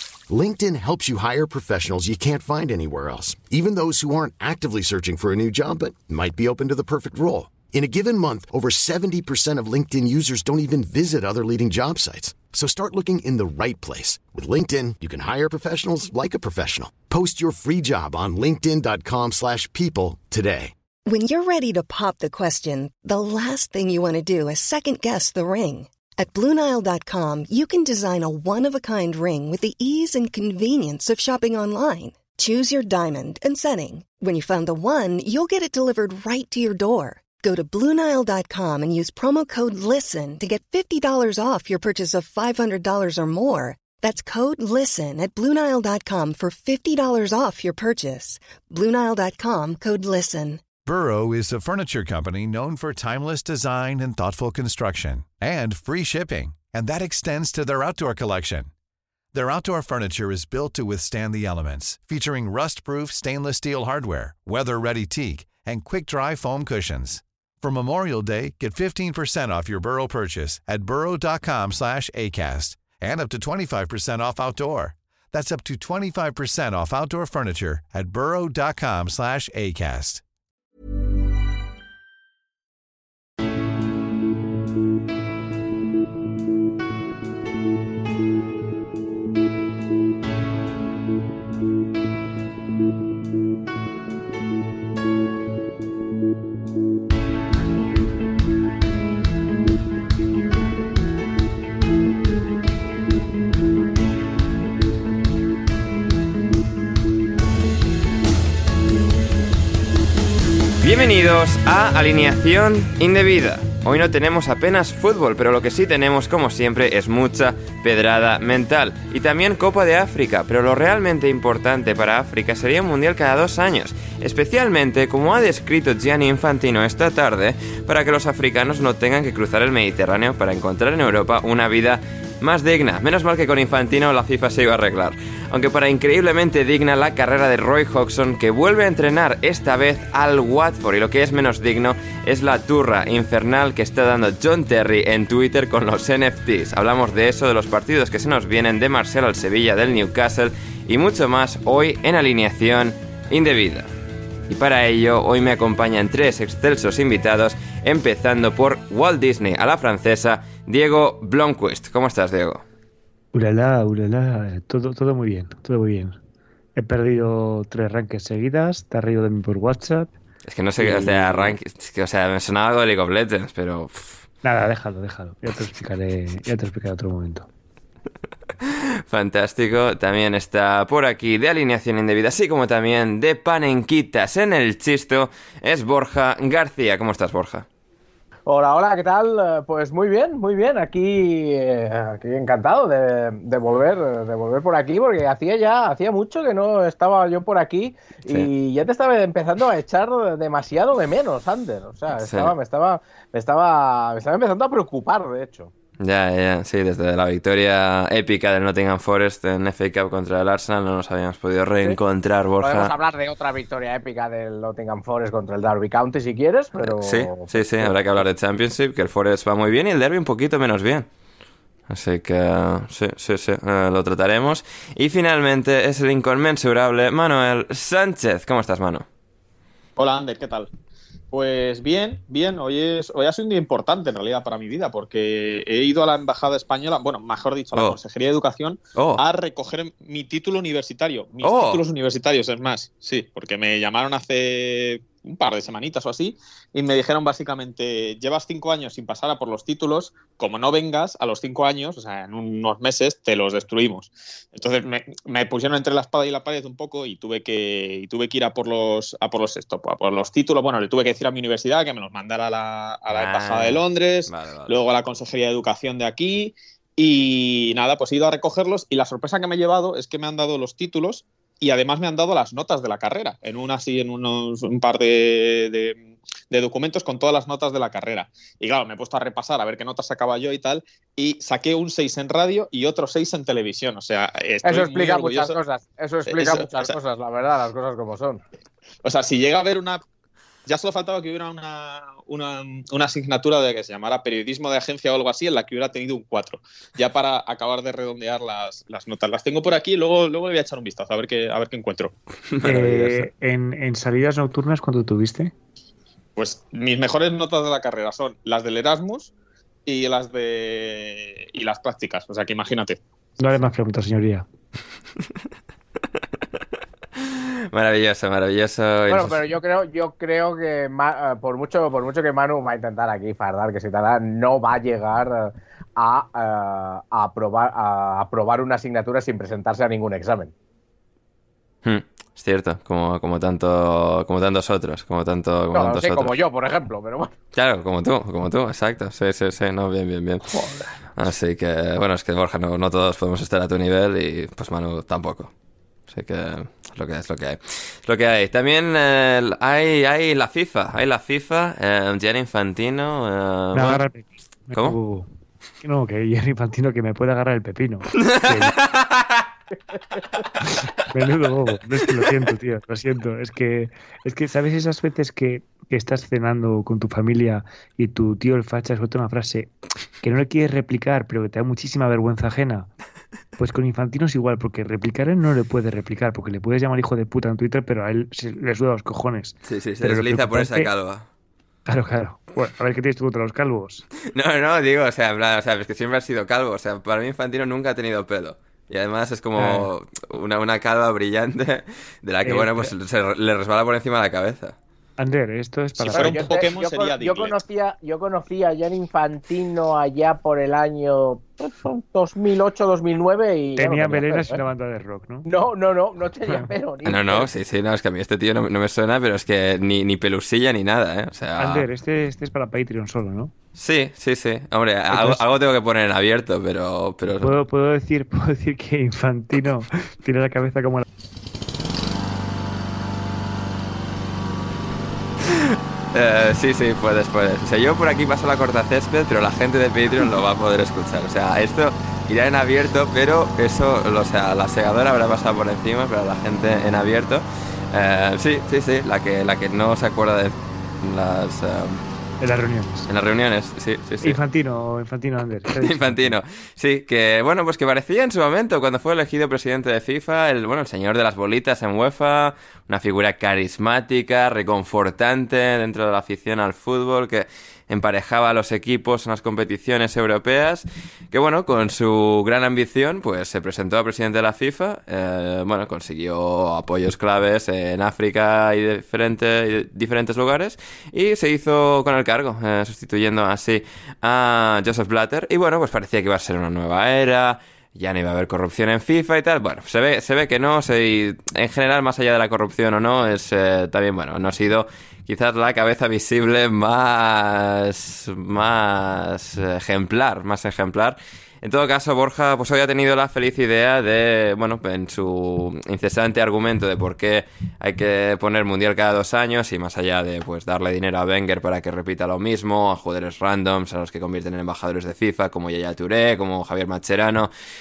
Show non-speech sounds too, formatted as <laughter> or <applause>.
LinkedIn helps you hire professionals you can't find anywhere else, even those who aren't actively searching for a new job but might be open to the perfect role. In a given month, over 70% of LinkedIn users don't even visit other leading job sites. So start looking in the right place. With LinkedIn, you can hire professionals like a professional. Post your free job on linkedin.com slash people today. When you're ready to pop the question, the last thing you want to do is second guess the ring. At BlueNile.com, you can design a one-of-a-kind ring with the ease and convenience of shopping online. Choose your diamond and setting. When you find the one, you'll get it delivered right to your door. Go to Bluenile.com and use promo code LISTEN to get $50 off your purchase of $500 or more. That's code LISTEN at Bluenile.com for $50 off your purchase. Bluenile.com code LISTEN. Burrow is a furniture company known for timeless design and thoughtful construction and free shipping, and that extends to their outdoor collection. Their outdoor furniture is built to withstand the elements, featuring rust proof stainless steel hardware, weather ready teak, and quick dry foam cushions. For Memorial Day, get 15% off your Burrow purchase at burrow.com slash ACAST and up to 25% off outdoor. That's up to 25% off outdoor furniture at burrow.com Bienvenidos a Alineación Indebida. Hoy no tenemos apenas fútbol, pero lo que sí tenemos, como siempre, es mucha pedrada mental. Y también Copa de África, pero lo realmente importante para África sería un mundial cada dos años. Especialmente, como ha descrito Gianni Infantino esta tarde, para que los africanos no tengan que cruzar el Mediterráneo para encontrar en Europa una vida más digna. Menos mal que con Infantino la FIFA se iba a arreglar. Aunque para increíblemente digna la carrera de Roy Hodgson, que vuelve a entrenar esta vez al Watford. Y lo que es menos digno es la turra infernal que está dando John Terry en Twitter con los NFTs. Hablamos de eso, de los partidos que se nos vienen de Marcelo al Sevilla, del Newcastle y mucho más hoy en alineación indebida. Y para ello, hoy me acompañan tres excelsos invitados, empezando por Walt Disney a la francesa, Diego Blomquist. ¿Cómo estás, Diego? Uralá, uralá, todo, todo muy bien, todo muy bien. He perdido tres rankings seguidas, te has reído de mí por WhatsApp. Es que no sé qué, o sea, rankings, o sea, me sonaba algo de League of Legends, pero... Nada, déjalo, déjalo. Ya te explicaré, ya te explicaré otro momento. <laughs> Fantástico. También está por aquí de alineación indebida, así como también de panenquitas en el chisto, es Borja García. ¿Cómo estás, Borja? Hola, hola, ¿qué tal? Pues muy bien, muy bien. Aquí, eh, aquí encantado de, de volver, de volver por aquí, porque hacía ya, hacía mucho que no estaba yo por aquí y ya te estaba empezando a echar demasiado de menos, Ander. O sea, Sí. estaba, me estaba, me estaba, me estaba empezando a preocupar, de hecho. Ya, ya, sí, desde la victoria épica del Nottingham Forest en FA Cup contra el Arsenal no nos habíamos podido reencontrar, Podemos Borja. hablar de otra victoria épica del Nottingham Forest contra el Derby County si quieres, pero Sí, sí, sí, habrá que hablar de Championship, que el Forest va muy bien y el Derby un poquito menos bien. Así que sí, sí, sí, eh, lo trataremos. Y finalmente es el inconmensurable Manuel Sánchez. ¿Cómo estás, Manu? Hola, Ander, ¿qué tal? Pues bien, bien. Hoy, es, hoy ha sido un día importante en realidad para mi vida porque he ido a la Embajada Española, bueno, mejor dicho, a la Oh. Consejería de Educación Oh. a recoger mi título universitario. Mis Oh. títulos universitarios, es más, sí, porque me llamaron hace un par de semanitas o así y me dijeron básicamente, llevas cinco años sin pasar a por los títulos, como no vengas a los cinco años, o sea, en unos meses te los destruimos. Entonces me, me pusieron entre la espada y la pared un poco y tuve que, y tuve que ir a por los, a por los, esto, a por los títulos. Bueno, le tuve que decir a mi universidad que me los mandara a la, a la Ah. Embajada de Londres, Vale, vale. luego a la Consejería de Educación de aquí. Y nada, pues he ido a recogerlos y la sorpresa que me he llevado es que me han dado los títulos y además me han dado las notas de la carrera, en una así, en unos, un par de, de- de documentos con todas las notas de la carrera. Y claro, me he puesto a repasar a ver qué notas sacaba yo y tal, y saqué un 6 en radio y otro 6 en televisión. O sea, estoy eso muy explica muchas cosas. Eso explica Eso, muchas o sea- cosas, la verdad, las cosas como son. O sea, si llega a haber una Ya solo faltaba que hubiera una, una, una, asignatura de que se llamara periodismo de agencia o algo así, en la que hubiera tenido un 4. Ya para acabar de redondear las, las notas. Las tengo por aquí y luego, luego le voy a echar un vistazo a ver qué, a ver qué encuentro. <laughs> Eh, en, en salidas nocturnas, ¿cuánto tuviste? Pues mis mejores notas de la carrera son las del Erasmus y las de y las prácticas. O sea que imagínate. No hay más preguntas, señoría. <laughs> Maravilloso, maravilloso. Bueno, pero yo creo, yo creo que eh, por mucho, por mucho que Manu va a intentar aquí fardar que se tarda, no va a llegar a, a, a, aprobar, a aprobar una asignatura sin presentarse a ningún examen. Hmm, es cierto, como, como tanto, como tantos otros, como tanto, como no, tantos sí, otros. como yo, por ejemplo, pero bueno. Claro, como tú, como tú, exacto. Sí, sí, sí, no, bien, bien, bien. Joder. Así que, bueno, es que Borja, no, no todos podemos estar a tu nivel y pues Manu tampoco. Así que es lo que es lo que hay. Es lo que hay. También eh, hay, hay la FIFA, hay la FIFA, eh, Gianni Infantino. eh, Me bueno, agarra el pepino. Me ¿Cómo? No, que Jerry Infantino que me puede agarrar el pepino. <laughs> Menudo bobo. No es que lo siento, tío. Lo siento. Es que, es que ¿sabes esas veces que, que estás cenando con tu familia y tu tío el facha suelta una frase que no le quieres replicar, pero que te da muchísima vergüenza ajena? Pues con Infantino es igual, porque replicar él no le puede replicar, porque le puedes llamar hijo de puta en Twitter, pero a él se le suda los cojones. Sí, sí, se Pero desliza por esa calva. Claro, claro. Bueno, a ver qué tienes tú contra los calvos. <laughs> No, no, digo, o sea, plan, o sea, es que siempre ha sido calvo. O sea, para mí Infantino nunca ha tenido pelo. Y además es como una, una calva brillante de la que, Eh, bueno, pues se le resbala por encima de la cabeza. Ander, esto es Si para... fuera un yo, Pokémon yo sería conocía, yo conocía a Jan Infantino allá por el año 2008-2009 y... ya Tenía no melenas y <laughs> una banda de rock, ¿no? No, no, no, no tenía <laughs> pelo. ni No, no, sí, sí, no, es que a mí este tío no, no me suena, pero es que ni, ni pelusilla ni nada, ¿eh? O sea... Ander, este, este es para Patreon solo, ¿no? Sí, sí, sí. Hombre, algo tengo que poner en abierto, pero... pero... Puedo, puedo decir, <laughs> puedo decir que Infantino tiene la cabeza como la... Eh, sí, sí, puedes, puedes. O yo por aquí paso la corta césped, pero la gente de Patreon lo va a poder escuchar. O sea, esto irá en abierto, pero eso, o sea, la segadora habrá pasado por encima, pero la gente en abierto. Eh, sí, sí, sí, la que, la que no se acuerda de las, eh, en las reuniones. en las reuniones. Sí, sí, sí. Infantino, Infantino Ander. Infantino. Sí, que bueno, pues que parecía en su momento cuando fue elegido presidente de FIFA, el bueno, el señor de las bolitas en UEFA, una figura carismática, reconfortante dentro de la afición al fútbol que emparejaba a los equipos en las competiciones europeas, que bueno, con su gran ambición, pues se presentó a presidente de la FIFA, eh, bueno, consiguió apoyos claves en África y diferente- diferentes lugares, y se hizo con el cargo, eh, sustituyendo así a Joseph Blatter, y bueno, pues parecía que iba a ser una nueva era, ya no iba a haber corrupción en FIFA y tal. Bueno, se ve, se ve que no, se, en general, más allá de la corrupción o no, es eh, también, bueno, no ha sido quizás la cabeza visible más, más ejemplar, más ejemplar. En todo caso, Borja, pues hoy ha tenido la feliz idea de, bueno, en su incesante argumento de por qué hay que poner mundial cada dos años y más allá de, pues, darle dinero a Wenger para que repita lo mismo, a jugadores randoms, a los que convierten en embajadores de FIFA, como Yaya Touré, como Javier Macherano.